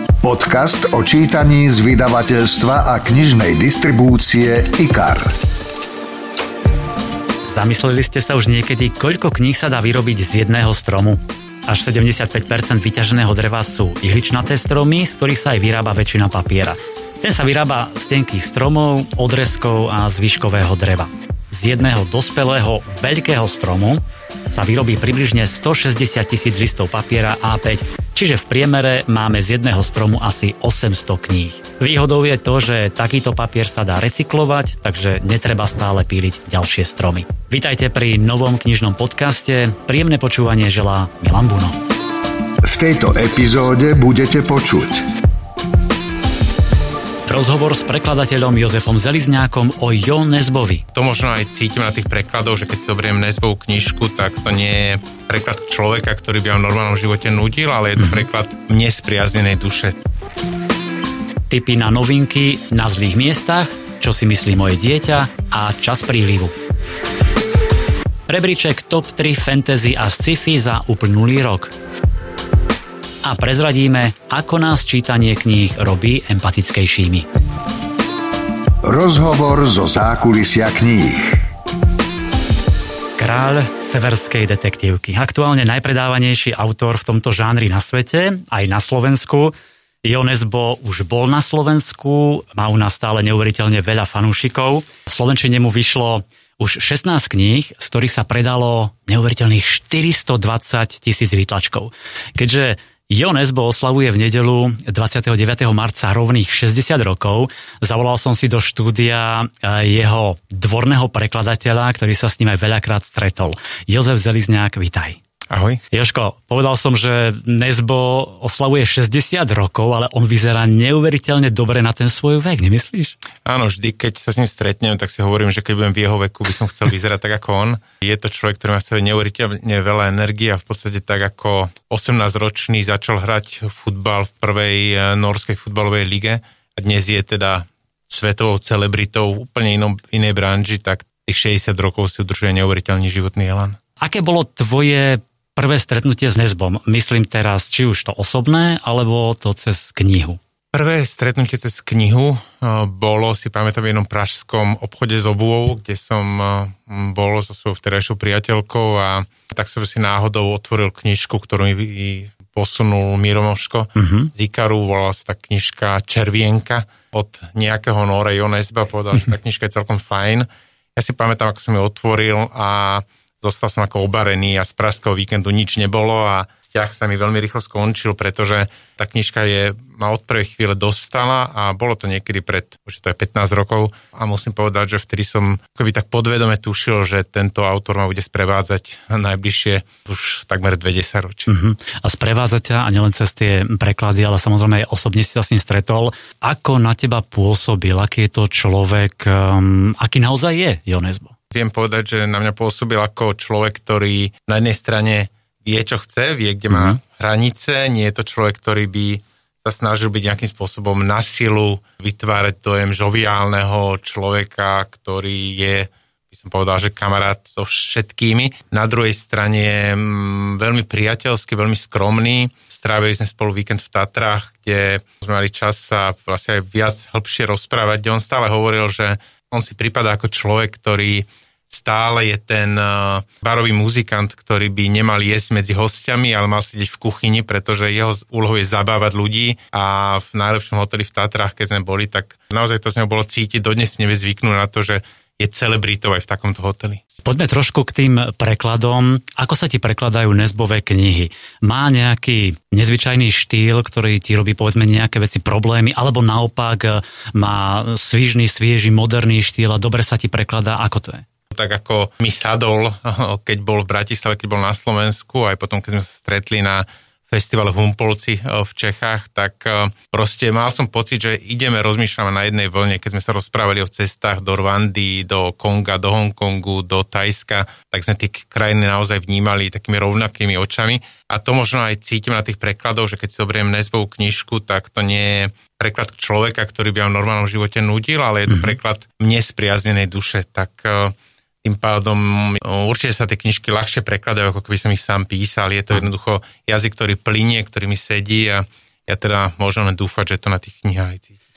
Podcast o čítaní z vydavateľstva a knižnej distribúcie IKAR. Zamysleli ste sa už niekedy, koľko kníh sa dá vyrobiť z jedného stromu? Až 75% vyťaženého dreva sú ihličnaté stromy, z ktorých sa aj vyrába väčšina papiera. Ten sa vyrába z tenkých stromov, odrezkov a zvyškového dreva. Z jedného dospelého veľkého stromu sa vyrobí približne 160 tisíc listov papiera A5, čiže v priemere máme z jedného stromu asi 800 kníh. Výhodou je to, že takýto papier sa dá recyklovať, takže netreba stále píliť ďalšie stromy. Vítajte pri novom knižnom podcaste. Príjemné počúvanie želá Milan Buno. V tejto epizóde budete počuť Rozhovor s prekladateľom Jozefom Zelizňákom o Jo Nesbovi. To možno aj cítim na tých prekladoch, že keď si zoberiem Nesbovú knižku, tak to nie je preklad človeka, ktorý by v normálnom živote nudil, ale je to mhm. preklad mne spriaznenej duše. Tipy na novinky na zlých miestach, čo si myslí moje dieťa a čas prílivu. Rebríček TOP 3 fantasy a sci-fi za uplynulý rok a prezradíme, ako nás čítanie kníh robí empatickejšími. Rozhovor zo zákulisia kníh. Kráľ severskej detektívky. Aktuálne najpredávanejší autor v tomto žánri na svete, aj na Slovensku. Ionesbo už bol na Slovensku, má u nás stále neuveriteľne veľa fanúšikov. V Slovenčine mu vyšlo už 16 kníh, z ktorých sa predalo neuveriteľných 420 tisíc výtlačkov. Keďže Jo Nesbo oslavuje v nedelu 29. marca rovných 60 rokov. Zavolal som si do štúdia e, jeho dvorného prekladateľa, ktorý sa s ním aj veľakrát stretol. Jozef Zelizňák, vitaj. Ahoj. Joško, povedal som, že Nesbo oslavuje 60 rokov, ale on vyzerá neuveriteľne dobre na ten svoj vek, nemyslíš? Áno, vždy, keď sa s ním stretnem, tak si hovorím, že keď budem v jeho veku, by som chcel vyzerať tak ako on. Je to človek, ktorý má v sebe neuveriteľne veľa energie a v podstate tak ako 18-ročný začal hrať futbal v prvej eh, norskej futbalovej lige a dnes je teda svetovou celebritou úplne inom, inej branži, tak tých 60 rokov si udržuje neuveriteľný životný elan. Aké bolo tvoje prvé stretnutie s Nesbom? Myslím teraz, či už to osobné, alebo to cez knihu. Prvé stretnutie cez knihu eh, bolo, si pamätám, v jednom pražskom obchode s obuvou, kde som eh, bol so svojou vterajšou priateľkou a tak som si náhodou otvoril knižku, ktorú mi posunul Miromoško uh-huh. z Ikaru, volala sa tá knižka Červienka od nejakého Nora Jonesba, povedal, že tá knižka je celkom fajn. Ja si pamätám, ako som ju otvoril a zostal som ako obarený a z pražského víkendu nič nebolo a vzťah sa mi veľmi rýchlo skončil, pretože tá knižka je, ma od prvej chvíle dostala a bolo to niekedy pred, už to je 15 rokov a musím povedať, že vtedy som akoby tak podvedome tušil, že tento autor ma bude sprevádzať najbližšie už takmer 20 ročí. Uh-huh. A sprevázať ťa a nielen cez tie preklady, ale samozrejme aj osobne si sa s ním stretol. Ako na teba pôsobil, aký je to človek, um, aký naozaj je Jonesbo? Viem povedať, že na mňa pôsobil ako človek, ktorý na jednej strane vie, čo chce, vie, kde má mm-hmm. hranice, nie je to človek, ktorý by sa snažil byť nejakým spôsobom na silu vytvárať dojem žoviálneho človeka, ktorý je, by som povedal, že kamarát so všetkými. Na druhej strane je mm, veľmi priateľský, veľmi skromný. Strávili sme spolu víkend v Tatrách, kde sme mali čas sa vlastne aj viac hĺbšie rozprávať, kde on stále hovoril, že on si prípada ako človek, ktorý stále je ten uh, barový muzikant, ktorý by nemal jesť medzi hostiami, ale mal sedieť v kuchyni, pretože jeho úlohou je zabávať ľudí a v najlepšom hoteli v Tatrách, keď sme boli, tak naozaj to z neho bolo cítiť, dodnes nevie zvyknúť na to, že je celebritou aj v takomto hoteli. Poďme trošku k tým prekladom. Ako sa ti prekladajú Nesbové knihy? Má nejaký nezvyčajný štýl, ktorý ti robí povedzme nejaké veci problémy, alebo naopak má svižný, svieži, moderný štýl a dobre sa ti prekladá? Ako to je? Tak ako mi sadol, keď bol v Bratislave, keď bol na Slovensku, aj potom, keď sme sa stretli na festivale v Humpolci eh, v Čechách, tak eh, proste mal som pocit, že ideme, rozmýšľame na jednej vlne, keď sme sa rozprávali o cestách do Rwandy, do Konga, do Hongkongu, do Tajska, tak sme tie krajiny naozaj vnímali takými rovnakými očami. A to možno aj cítim na tých prekladoch, že keď si zoberiem Nesbovú knižku, tak to nie je preklad človeka, ktorý by v normálnom živote nudil, ale je to mm-hmm. preklad mne spriaznenej duše. Tak uh, tým pádom určite sa tie knižky ľahšie prekladajú, ako keby som ich sám písal. Je to jednoducho jazyk, ktorý plinie, ktorý mi sedí a ja teda môžem len dúfať, že to na tých knihách aj cítim.